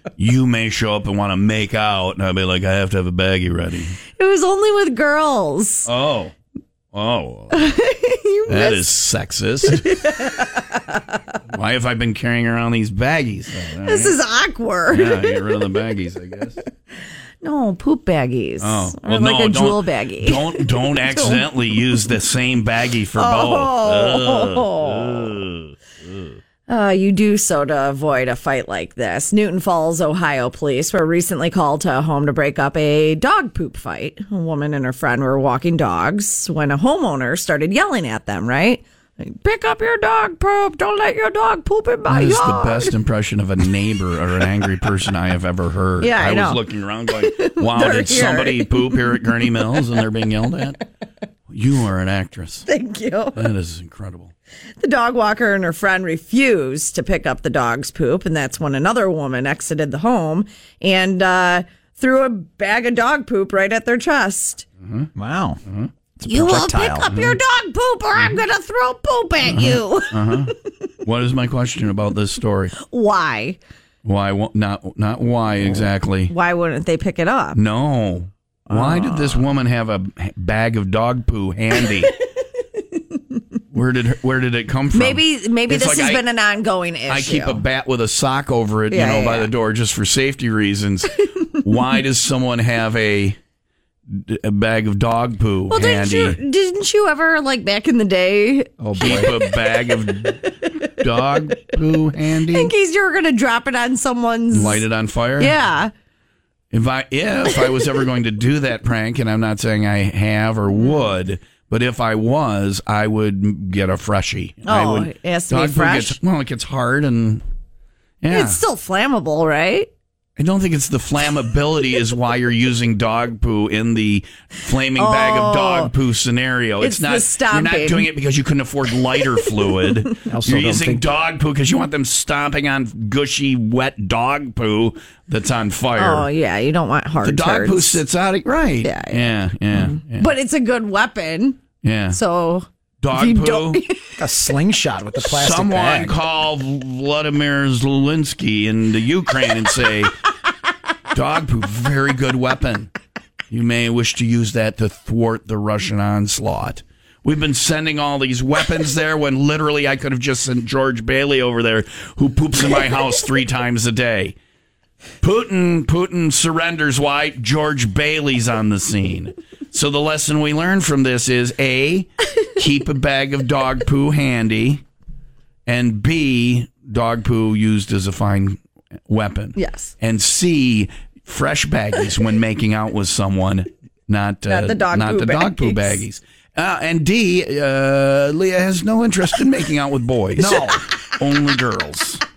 you may show up and want to make out, and I'll be like, I have to have a baggie ready. It was only with girls. Oh. Oh. that is sexist. Why have I been carrying around these baggies? then? All This right. is awkward. yeah, get rid of the baggies, I guess. No, poop baggies. Oh, or like a jewel baggie. Don't don't accidentally use the same baggie for Oh. both. Ugh. Uh, you do so to avoid a fight like this. Newton Falls, Ohio police were recently called to a home to break up a dog poop fight. A woman and her friend were walking dogs when a homeowner started yelling at them, right? Like, Pick up your dog poop. Don't let your dog poop in my That is the yard. best impression of a neighbor or an angry person I have ever heard. Yeah, I know. was looking around going, "Wow, They're did here. somebody poop here at Gurney Mills?" And they're being yelled at. You are an actress. Thank you. That is incredible. The dog walker and her friend refused to pick up the dog's poop, and that's when another woman exited the home and uh, threw a bag of dog poop right at their chest. Wow. It's a You will pick projectile. up your Mm-hmm. dog poop, or I'm gonna throw poop at you. What is my question about this story? Why? Why? won't- Not not why exactly. Why wouldn't they pick it up? No. Why did this woman have a bag of dog poo handy? where did her, where did it come from? Maybe maybe It's this like has I- been an ongoing issue. I keep a bat with a sock over it, Yeah, you know, yeah, by yeah. the door just for safety reasons. Why does someone have a, a bag of dog poo well, didn't handy? you didn't you ever like back in the day? Oh Keep boy. a bag of dog poo handy. In case you were gonna drop it on someone's Mm. Light it on fire. Yeah. If I if I was ever going to do that prank, and I'm not saying I have or would, but if I was, I would get a freshie. I Oh, would, it has to be dog food fresh? Gets, well, it gets hard, and yeah, It's still flammable, right? I don't think it's the flammability is why you're using dog poo in the flaming bag of dog poo scenario. It's, Oh. It's the not you're stomping. not doing it because you couldn't afford lighter fluid. also you're don't using think- dog poo because you want them stomping on gushy wet dog poo that's on fire. Oh yeah, you don't want hard The dog turds. poo sits out it right. Yeah, yeah, yeah, yeah. But it's a good weapon. yeah. So dog you poo. don't- a slingshot with a plastic Someone bag. call Vladimir Zelensky in the Ukraine and say, "Dog poo, very good weapon. You may wish to use that to thwart the Russian onslaught." We've been sending all these weapons there when literally I could have just sent George Bailey over there, who poops in my house three times a day. Putin, Putin surrenders white. George Bailey's on the scene. So the lesson we learn from this is A, keep a bag of dog poo handy, and B, dog poo used as a fine weapon. Yes. And C, fresh baggies when making out with someone, not, uh, Not the dog not poo the dog poo baggies. baggies. Uh, and D, uh, Leah has no interest in making out with boys. No, only girls.